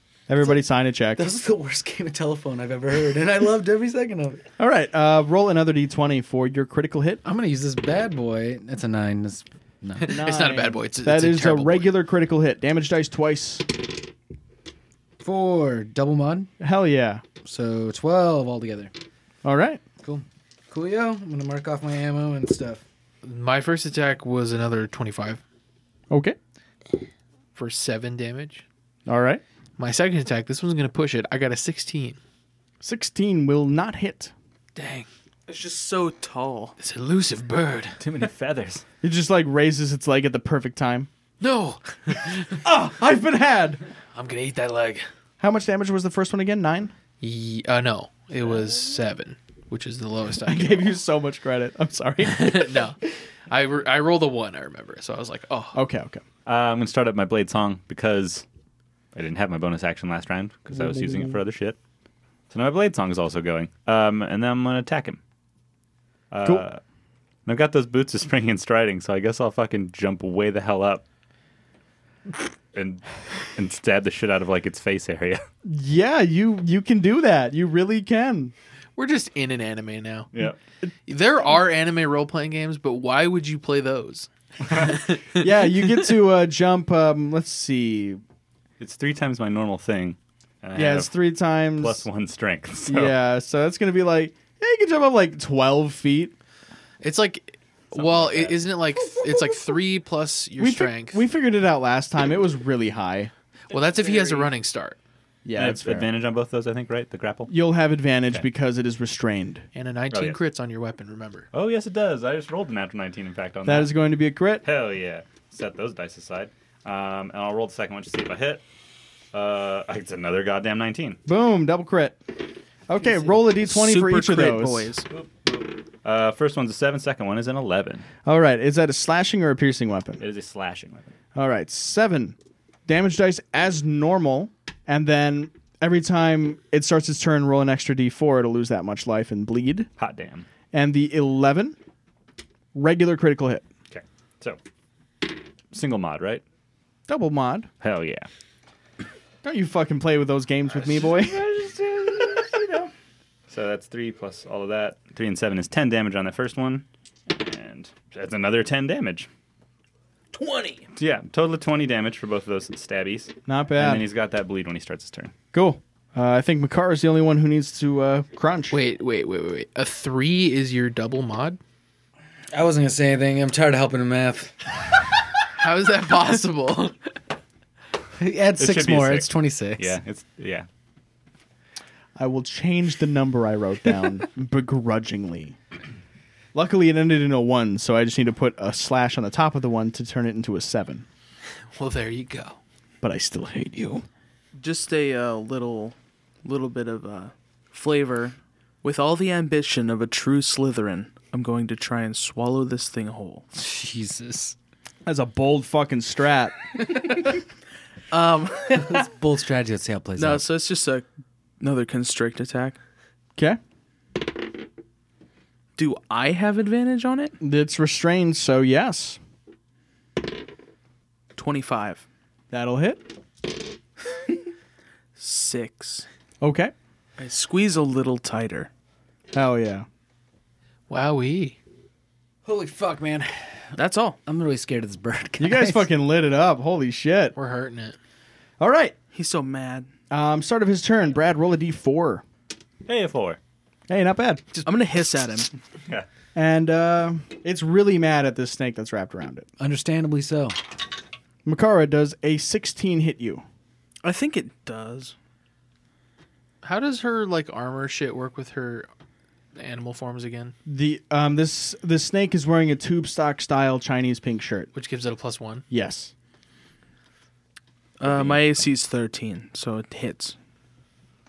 Everybody sign a check. This is the worst game of telephone I've ever heard, and I loved every second of it. All right, uh, roll another d20 for your critical hit. I'm gonna use this bad boy. That's a nine. That's no. It's not a bad boy. It's, That it's is a, terrible boy. regular critical hit. Damage dice twice. Four double mod, Hell yeah. so twelve altogether. All right. Cool, coolio. I'm gonna mark off my ammo and stuff. My first attack was another 25 Okay. for 7 damage. All right. My second attack, this one's going to push it. I got a 16. 16 will not hit. Dang. It's just so tall. This elusive bird. Too many feathers. It just like raises its leg at the perfect time. No. I've been had. I'm going to eat that leg. How much damage was the first one again? Nine? Ye- uh, no. It was 7, which is the lowest I I can gave roll. you so much credit. I'm sorry. no. I, re- I rolled a 1, I remember. So I was like, oh. okay, okay. Uh, I'm gonna start up my blade song because I didn't have my bonus action last round because I was using it for other shit. So now my blade song is also going. Um, and then I'm gonna attack him. Uh, Cool. And I've got those boots of spring and striding, so I guess I'll fucking jump way the hell up. And and stab the shit out of like its face area. Yeah, you you can do that. You really can. We're just in an anime now. Yeah. There are anime role playing games, but why would you play those? Yeah, you get to uh, jump. Um, let's see. It's three times my normal thing. And I Yeah, have it's three times. plus one strength. So Yeah, so that's gonna be like yeah, you can jump up like twelve feet. It's like, well, is isn't it like it's like three plus your we fi- strength? we figured it out last time. It was really high. well, that's if he has a running start Yeah, I that's have fair. advantage on both those, I think, right? The grapple. You'll have advantage Okay. because it is restrained. and a 19 Oh, yeah. crits on your weapon. Remember, Oh yes, it does. I just rolled an after nineteen. In fact, on that, That is going to be a crit. hell yeah. Set those dice aside, um, and I'll roll the second one to see if I hit. Uh, it's another goddamn nineteen. Boom, double crit. Okay, roll a d20 for Super each of crit those. boys. Uh, first one's a seven. Second one is an eleven. All right, is that a slashing or a piercing It weapon? is a slashing weapon. All right, seven damage dice as normal, and then every time it starts its turn, roll an extra d4. It'll lose that much life and bleed. Hot damn. And the 11 regular critical hit, Okay, so single mod, right? double mod. Hell yeah. Don't you fucking play with those games with me, boy. So that's three plus all of that. Three and seven is ten damage on the first one, and that's another ten damage. Twenty. Yeah, total of twenty damage for both of those stabbies. Not And bad. then he's got that bleed when he starts his turn. cool. Uh, I think Makar is the only one who needs to uh, crunch. wait, wait, wait, wait, wait. A three is your double mod. I wasn't gonna say anything. I'm tired of helping in math. How is that possible? Add six should be a more. six. It's twenty six. Yeah, it's yeah. I will change the number I wrote down begrudgingly. Luckily, it ended in a one, so I just need to put a slash on the top of the one to turn it into a seven. well, there you go. But I still hate you. just a uh, little little bit of uh, flavor with all the ambition of a true slytherin i'm going to try and swallow this thing whole Jesus. That's a bold fucking strat. Bold strategy. Let's see how it plays no out. so it's just a, another constrict attack Okay. do i have advantage on it It's restrained, so yes. 25 That'll hit. 6 Okay. i squeeze a little tighter Hell yeah. Wowee. Holy fuck, man! that's all I'm really scared of this bird. You guys fucking lit it up. Holy shit. We're hurting it. All right. he's so mad Um, start of his turn. Brad, roll a d4. Hey, a four. Hey, not bad. i'm gonna hiss at him And uh, it's really mad at this snake that's wrapped around it. Understandably so. Makara, does a 16 hit you? i think it does How does her like armor shit work with her animal forms again? The um this the snake is wearing a tube stock style Chinese pink shirt. Which gives it a plus one. Yes. uh, my ac is 13 so it hits